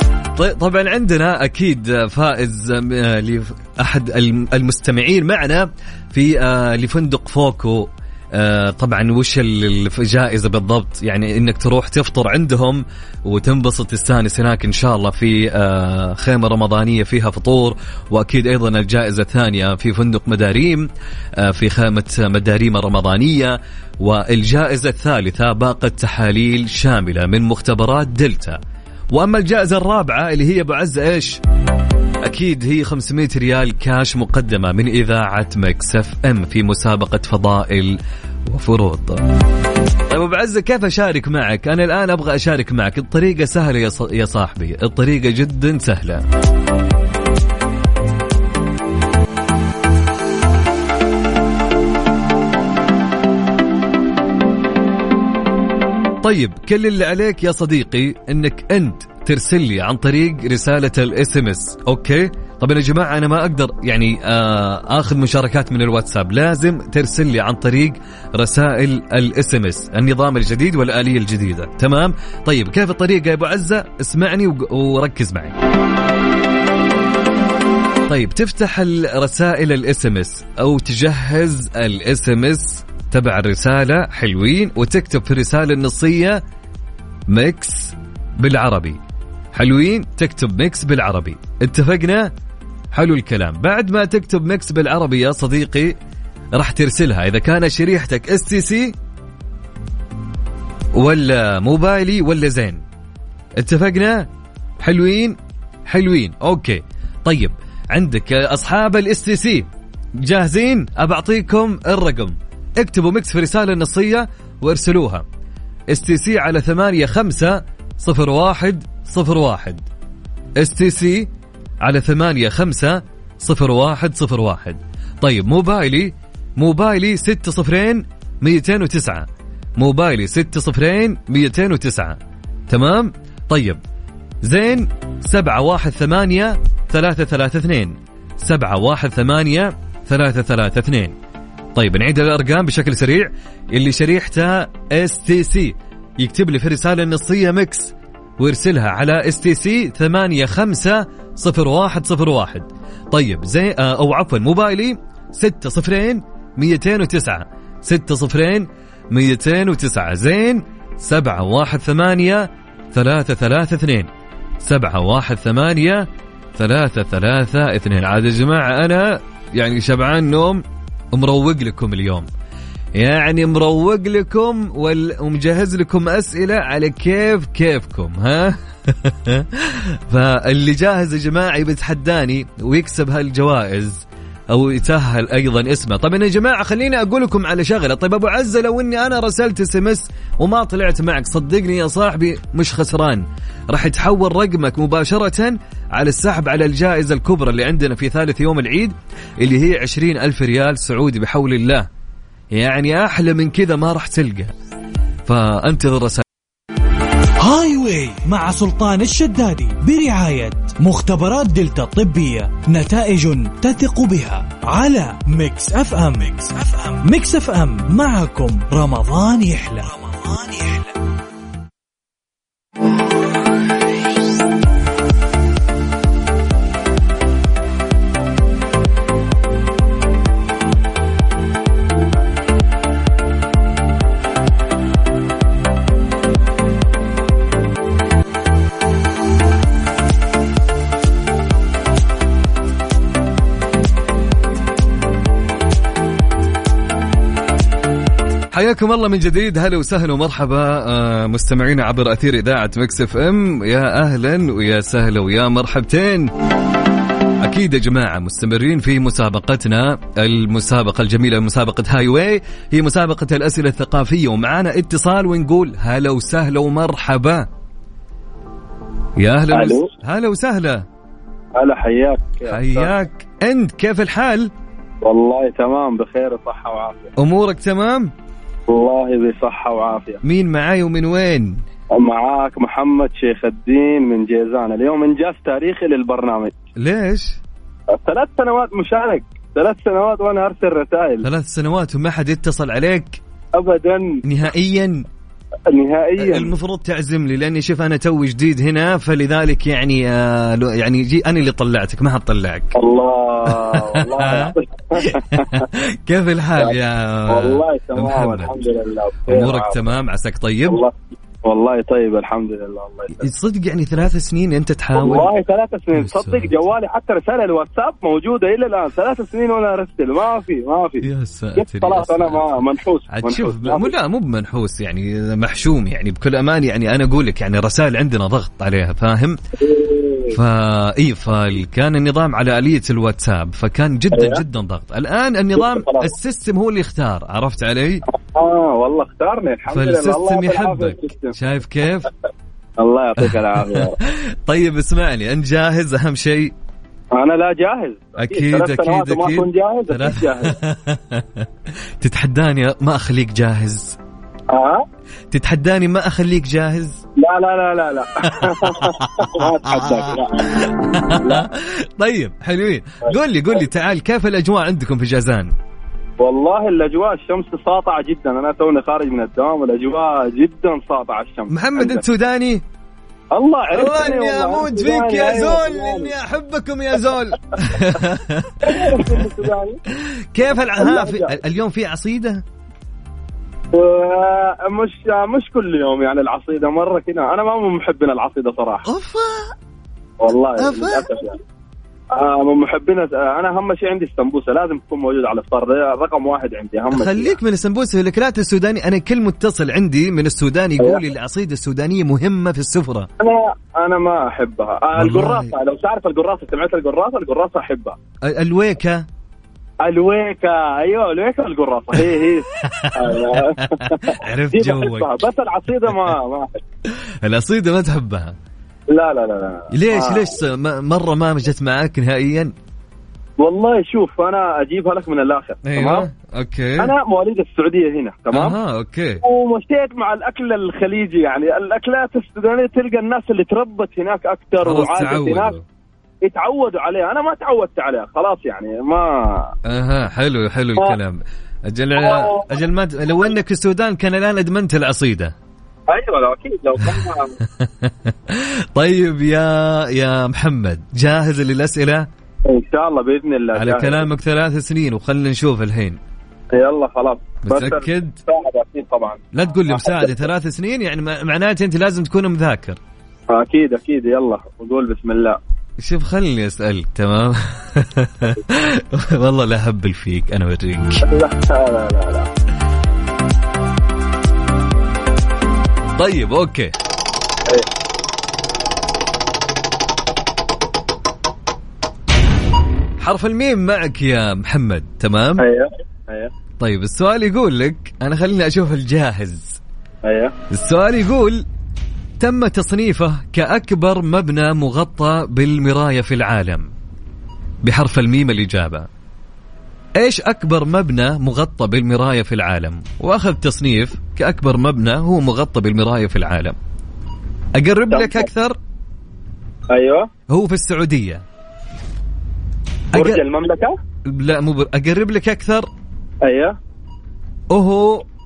طي- طبعا طيب، عندنا اكيد فائز آه، لاحد الم- المستمعين معنا في آه، لفندق فوكو آه، طبعا وش ال- الجائزه بالضبط يعني انك تروح تفطر عندهم وتنبسط تستانس هناك ان شاء الله في آه، خيمه رمضانيه فيها فطور واكيد ايضا الجائزه الثانيه في فندق مداريم آه، في خيمه مداريم الرمضانيه والجائزه الثالثه باقه تحاليل شامله من مختبرات دلتا واما الجائزه الرابعه اللي هي ابو عزه ايش؟ اكيد هي 500 ريال كاش مقدمه من اذاعه مكسف ام في مسابقه فضائل وفروض. طيب ابو عزه كيف اشارك معك؟ انا الان ابغى اشارك معك، الطريقه سهله يا ص- يا صاحبي، الطريقه جدا سهله. طيب كل اللي عليك يا صديقي انك انت ترسل لي عن طريق رساله الاس ام اس اوكي طبعا يا جماعه انا ما اقدر يعني آه اخذ مشاركات من الواتساب لازم ترسل لي عن طريق رسائل الاس ام اس النظام الجديد والاليه الجديده تمام طيب كيف الطريقه يا ابو عزه اسمعني وق- وركز معي طيب تفتح الرسائل الاس ام اس او تجهز الاس ام اس تبع الرساله حلوين وتكتب في الرساله النصيه ميكس بالعربي حلوين تكتب ميكس بالعربي اتفقنا حلو الكلام بعد ما تكتب ميكس بالعربي يا صديقي راح ترسلها اذا كان شريحتك اس تي سي ولا موبايلي ولا زين اتفقنا حلوين حلوين اوكي طيب عندك اصحاب الاس تي سي جاهزين ابعطيكم الرقم اكتبوا ميكس في رساله نصيه وارسلوها اس تي سي على 8 5 صفر واحد صفر واحد اس تي سي على ثمانية خمسة صفر واحد صفر واحد طيب موبايلي موبايلي ستة صفرين ميتين وتسعة موبايلي ستة صفرين ميتين وتسعة تمام طيب زين سبعة واحد ثمانية ثلاثة ثلاثة اثنين سبعة واحد ثمانية ثلاثة ثلاثة اثنين طيب نعيد الأرقام بشكل سريع اللي شريحته اس تي سي يكتب لي في رسالة نصية ميكس ويرسلها على اس تي سي 850101 طيب زي آه، او عفوا موبايلي 6 صفرين 209 6 صفرين 209 زين 718 332 718 332 عاد يا جماعه انا يعني شبعان نوم ومروق لكم اليوم يعني مروق لكم وال- ومجهز لكم أسئلة على كيف كيفكم ها فاللي جاهز يا جماعة بتحداني ويكسب هالجوائز أو يتأهل أيضا اسمه طبعا يا جماعة خليني أقول لكم على شغلة طيب أبو عزة لو أني أنا رسلت اس ام اس وما طلعت معك صدقني يا صاحبي مش خسران راح يتحول رقمك مباشرة على السحب على الجائزة الكبرى اللي عندنا في ثالث يوم العيد اللي هي عشرين ألف ريال سعودي بحول الله يعني احلى من كذا ما راح تلقى فانتظر رسائل هاي واي مع سلطان الشدادي برعاية مختبرات دلتا الطبية نتائج تثق بها على ميكس اف ام ميكس اف ام ميكس اف ام معكم رمضان يحلى رمضان يحلى حياكم الله من جديد هلا وسهلا ومرحبا آه، مستمعينا عبر اثير اذاعه مكس اف ام يا اهلا ويا سهلا ويا مرحبتين اكيد يا جماعه مستمرين في مسابقتنا المسابقه الجميله مسابقه هاي واي هي مسابقه الاسئله الثقافيه ومعانا اتصال ونقول هلا وسهلا ومرحبا يا اهلا ألو. وس- هلا وسهلا هلا حياك يا أستاذ. حياك انت كيف الحال والله تمام بخير وصحة وعافية امورك تمام والله بصحة وعافية مين معاي ومن وين معاك محمد شيخ الدين من جيزان اليوم انجاز تاريخي للبرنامج ليش ثلاث سنوات مشارك ثلاث سنوات وانا ارسل رسائل ثلاث سنوات وما حد يتصل عليك ابدا نهائيا نهائيا المفروض تعزم لي لاني شوف انا توي جديد هنا فلذلك يعني آه لو- يعني جي انا اللي طلعتك ما حد طلعك الله والله يعطيك. كيف الحال يا والله تمام آه، محمد الحمد لله بخير امورك وعافية. تمام عساك طيب والله والله طيب الحمد لله الله يسلمك صدق يعني ثلاث سنين انت تحاول والله ثلاث سنين تصدق يسعدك. جوالي حتى رسائل الواتساب موجوده الى الان ثلاث سنين وانا ارسل ما في ما في يا جبت ساتر خلاص يا انا ساتر. ما منحوس عاد منحوس. شوف ما مو في. لا مو بمنحوس يعني محشوم يعني بكل امان يعني انا اقول لك يعني رسائل عندنا ضغط عليها فاهم؟ فا اي فكان النظام على اليه الواتساب فكان جدا أيوة. جدا ضغط، الان النظام خلاص. السيستم هو اللي اختار عرفت علي؟ اه والله اختارني الحمد لله الله فالسيستم يعطيك العافية يحبك السيستم. شايف كيف؟ الله يعطيك العافيه طيب اسمعني انت جاهز اهم شيء انا لا جاهز اكيد ثلاث اكيد سنوات وما اكون اكيد جاهز ثلاث- أكيد جاهز تتحداني ما اخليك جاهز آه؟ تتحداني ما اخليك جاهز لا لا لا لا لا ما اتحداك لا طيب حلوين قول لي قول لي تعال كيف الاجواء عندكم في جازان؟ والله الاجواء الشمس ساطعه جدا انا توني خارج من الدوام والاجواء جدا ساطعه الشمس محمد عندك. انت سوداني الله عرفتني والله اني والله. اموت أنت فيك سوداني، يا أيوة، زول سوداني. اني احبكم يا زول تعرف إني سوداني؟ كيف الع... ها والله في... جاي. اليوم في عصيده و- آه، مش مش كل يوم يعني العصيده مره كذا انا ما من محبين العصيده صراحه اوفا والله أفا. للاسف يعني آه من محبين انا اهم شيء عندي السمبوسه لازم تكون موجوده على الافطار ده رقم واحد عندي اهم شيء. خليك من السمبوسه والاكلات السوداني انا كل متصل عندي من السودان أيوة. يقول لي العصيده السودانيه مهمه في السفره انا انا ما احبها آه والله. القراصه لو تعرف القراصه سمعت القراصه القراصه احبها ال- الويكه الويكا ايوه الويكا والقراصه هي هي أيوة. عرفت دي جوك بحبها بس العصيده ما ما أحب. العصيده ما تحبها لا لا لا لا ليش آه. ليش ما- مره ما جت معك نهائيا والله شوف انا اجيبها لك من الاخر إيوه. تمام اوكي انا مواليد السعوديه هنا أيوة. تمام اها اوكي ومشيت مع الاكل الخليجي يعني الاكلات السودانيه تلقى الناس اللي تربت هناك اكثر خلاص وعادت هناك تعودوا يتعودوا عليها انا ما تعودت عليها خلاص يعني ما اها حلو حلو آه. الكلام اجل آه. اجل ما د- لو انك السودان كان الان ادمنت العصيده ايوه لو اكيد لو كان طيب يا يا محمد جاهز للاسئله ان شاء الله باذن الله على جاهز. كلامك ثلاث سنين وخلنا نشوف الحين يلا خلاص متأكد؟ مساعد اكيد طبعا لا تقول لي مساعده ثلاث سنين يعني مع- معناته انت لازم تكون مذاكر اكيد اكيد يلا نقول بسم الله شوف خلني اسالك تمام والله لا هبل فيك انا اوريك لا لا لا, لا. طيب اوكي حرف الميم معك يا محمد تمام ايوه ايوه طيب السؤال يقول لك انا خليني اشوف الجاهز ايوه السؤال يقول تم تصنيفه كأكبر مبنى مغطى بالمراية في العالم بحرف الميم الإجابة إيش أكبر مبنى مغطى بالمراية في العالم وأخذ تصنيف كأكبر مبنى هو مغطى بالمراية في العالم أقرب لك أكثر ايوه هو في السعودية برج أقر... المملكه لا مو بر... أقرب لك أكثر ايوه وهو